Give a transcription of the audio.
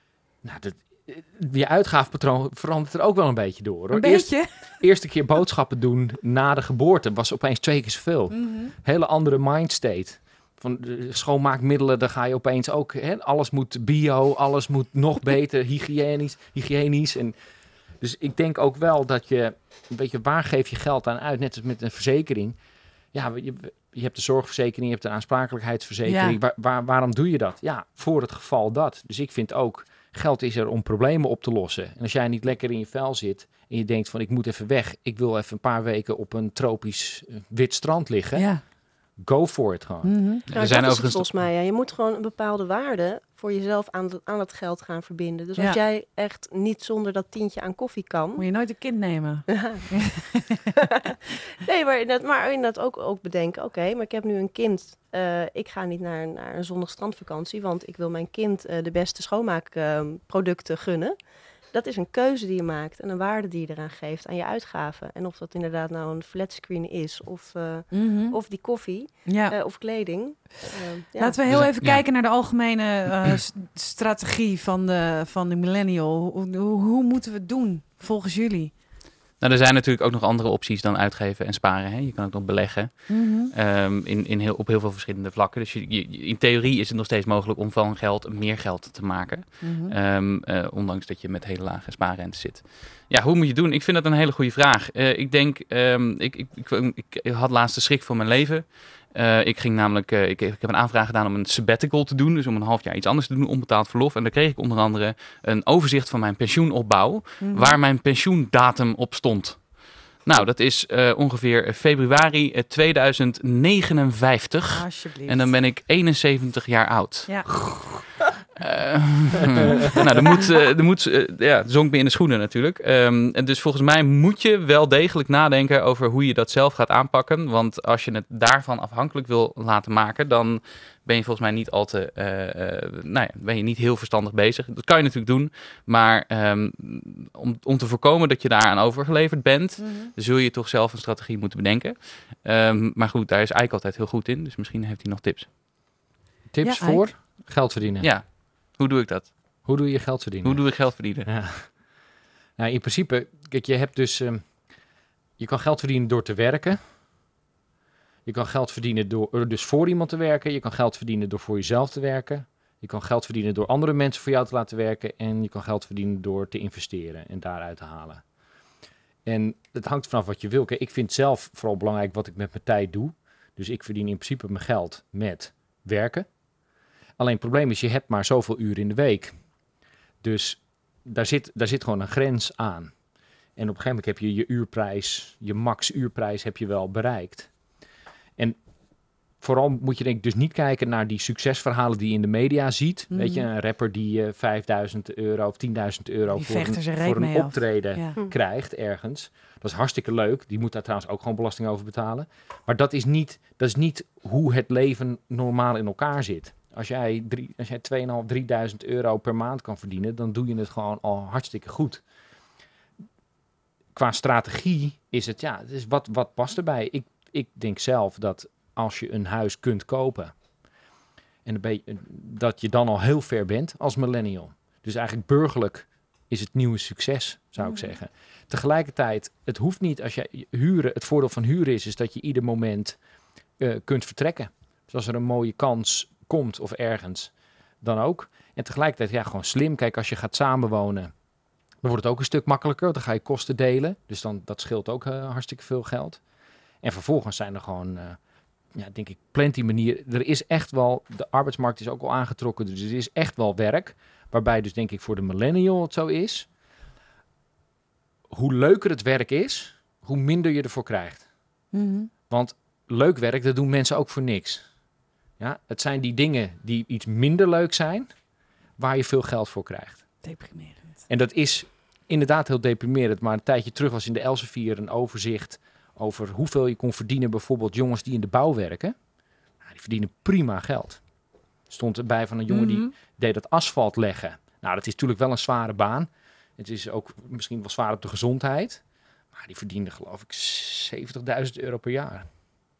Nou, dat, je uitgavenpatroon verandert er ook wel een beetje door. Hoor. een Eerst, beetje. eerste keer boodschappen doen na de geboorte was opeens twee keer zoveel. Mhm. Hele andere mindstate. Van de schoonmaakmiddelen, daar ga je opeens ook. Hè, alles moet bio, alles moet nog beter, hygiënisch. hygiënisch en, dus ik denk ook wel dat je. Weet je, waar geef je geld aan uit? Net als met een verzekering. Ja, je, je hebt de zorgverzekering, je hebt de aansprakelijkheidsverzekering. Ja. Waar, waar- waarom doe je dat? Ja, voor het geval dat. Dus ik vind ook, geld is er om problemen op te lossen. En als jij niet lekker in je vel zit en je denkt van ik moet even weg. Ik wil even een paar weken op een tropisch eh, wit strand liggen. Ja. Go for it gewoon. Mhm. Nou, er dat zijn is het overigens volgens mij. Ja. Je moet gewoon een bepaalde waarde voor jezelf aan, aan dat geld gaan verbinden. Dus als jij echt niet zonder dat tientje aan koffie kan. Moet je nooit een kind nemen. nee, maar inderdaad, maar inderdaad ook, ook bedenken. Oké, maar ik heb nu een kind. Eh, ik ga niet naar, naar een zonnig strandvakantie, want ik wil mijn kind eh, de beste schoonmaakproducten gunnen. Dat is een keuze die je maakt en een waarde die je eraan geeft aan je uitgaven. En of dat inderdaad nou een flatscreen is of, eh, Mhm. of die koffie ja. eh, of kleding. Eh, ja. Laten we heel Dus, even ja. kijken naar de algemene eh, strategie van de, van de millennial. Hoe, hoe, hoe moeten we het doen volgens jullie? Nou, er zijn natuurlijk ook nog andere opties dan uitgeven en sparen. Hè? Je kan ook nog beleggen Mhm. ehm, in, in heel, op heel veel verschillende vlakken. Dus je, je- in theorie is het nog steeds mogelijk om van geld meer geld te maken. Mhm. Ehm, eh, ondanks dat je met hele lage spaarrente zit. Ja, hoe moet je het doen? Ik vind dat een hele goede vraag. Eh, ik denk, ehm, ik, ik, ik, ik had laatst de schrik van mijn leven. Eh, ik ging namelijk, eh, ik, ik heb een aanvraag gedaan om een sabbatical te doen. Dus om een half jaar iets anders te doen, onbetaald verlof. En daar kreeg ik onder andere een overzicht van mijn pensioenopbouw. Mhm. Waar mijn pensioendatum op stond. Nou, dat is eh, ongeveer februari eh, 2059. Alsjeblieft. En dan ben ik 71 jaar oud. Ja. Eh, nou, er moet, eh, er moet eh, ja, het zonk me in de schoenen natuurlijk. Ehm, en dus volgens mij moet je wel degelijk nadenken over hoe je dat zelf gaat aanpakken. Want als je het daarvan afhankelijk wil laten maken, dan ben je volgens mij niet al te, eh, eh, nou ja, ben je niet heel verstandig bezig. Dat kan je natuurlijk doen, maar ehm, om, om te voorkomen dat je daaraan overgeleverd bent, Mhm. zul je toch zelf een strategie moeten bedenken. Ehm, maar goed, daar is Eik altijd heel goed in, dus misschien heeft hij nog tips. Tips Ja, voor geld verdienen. Ja, hoe doe ik dat? Hoe doe je geld verdienen? Hoe doe ik geld verdienen? Ja. Nou, in principe, kijk, je hebt dus, ehm, je kan geld verdienen door te werken. Je kan geld verdienen door eh, dus voor iemand te werken. Je kan geld verdienen door voor jezelf te werken. Je kan geld verdienen door andere mensen voor jou te laten werken. En je kan geld verdienen door te investeren en daaruit te halen. En het hangt vanaf wat je wil. Kijk, ik vind zelf vooral belangrijk wat ik met mijn tijd doe. Dus ik verdien in principe mijn geld met werken. Alleen het probleem is, je hebt maar zoveel uren in de week. Dus daar zit, daar zit gewoon een grens aan. En op een gegeven moment heb je je uurprijs, je max uurprijs heb je wel bereikt. En vooral moet je denk ik dus niet kijken naar die succesverhalen die je in de media ziet. Mhm. Weet je, een rapper die eh 5000 euro of 10.000 euro Die voor een, voor een optreden Ja. krijgt ergens. Dat is hartstikke leuk. Die moet daar trouwens ook gewoon belasting over betalen. Maar dat is niet, dat is niet hoe het leven normaal in elkaar zit. Als jij, drie, als jij 2.500, 3000 euro per maand kan verdienen, dan doe je het gewoon al hartstikke goed. Qua strategie is het, ja, het is wat, wat past erbij. Ik, ik denk zelf dat als je een huis kunt kopen, en een beetje, dat je dan al heel ver bent als millennial. Dus eigenlijk burgerlijk is het nieuwe succes, zou ik Mhm. zeggen. Tegelijkertijd, het hoeft niet als je huren. Het voordeel van huren is, is dat je ieder moment eh, kunt vertrekken. Dus als er een mooie kans komt of ergens, dan ook. En tegelijkertijd, ja, gewoon slim. Kijk, als je gaat samenwonen, dan wordt het ook een stuk makkelijker. Dan ga je kosten delen. Dus dan, dat scheelt ook eh, hartstikke veel geld. En vervolgens zijn er gewoon, eh, ja, denk ik, plenty manieren. Er is echt wel, de arbeidsmarkt is ook al aangetrokken. Dus er is echt wel werk. Waarbij dus denk ik voor de millennial het zo is. Hoe leuker het werk is, hoe minder je ervoor krijgt. Mhm. Want leuk werk, dat doen mensen ook voor niks. Ja, het zijn die dingen die iets minder leuk zijn, waar je veel geld voor krijgt. Deprimerend. En dat is inderdaad heel deprimerend. Maar een tijdje terug was in de Elsevier een overzicht over hoeveel je kon verdienen. Bijvoorbeeld jongens die in de bouw werken. Nou, die verdienen prima geld. Stond erbij van een jongen die Mhm. deed dat asfalt leggen. Nou, dat is natuurlijk wel een zware baan. Het is ook misschien wel zwaar op de gezondheid. Maar die verdiende geloof ik 70.000 euro per jaar.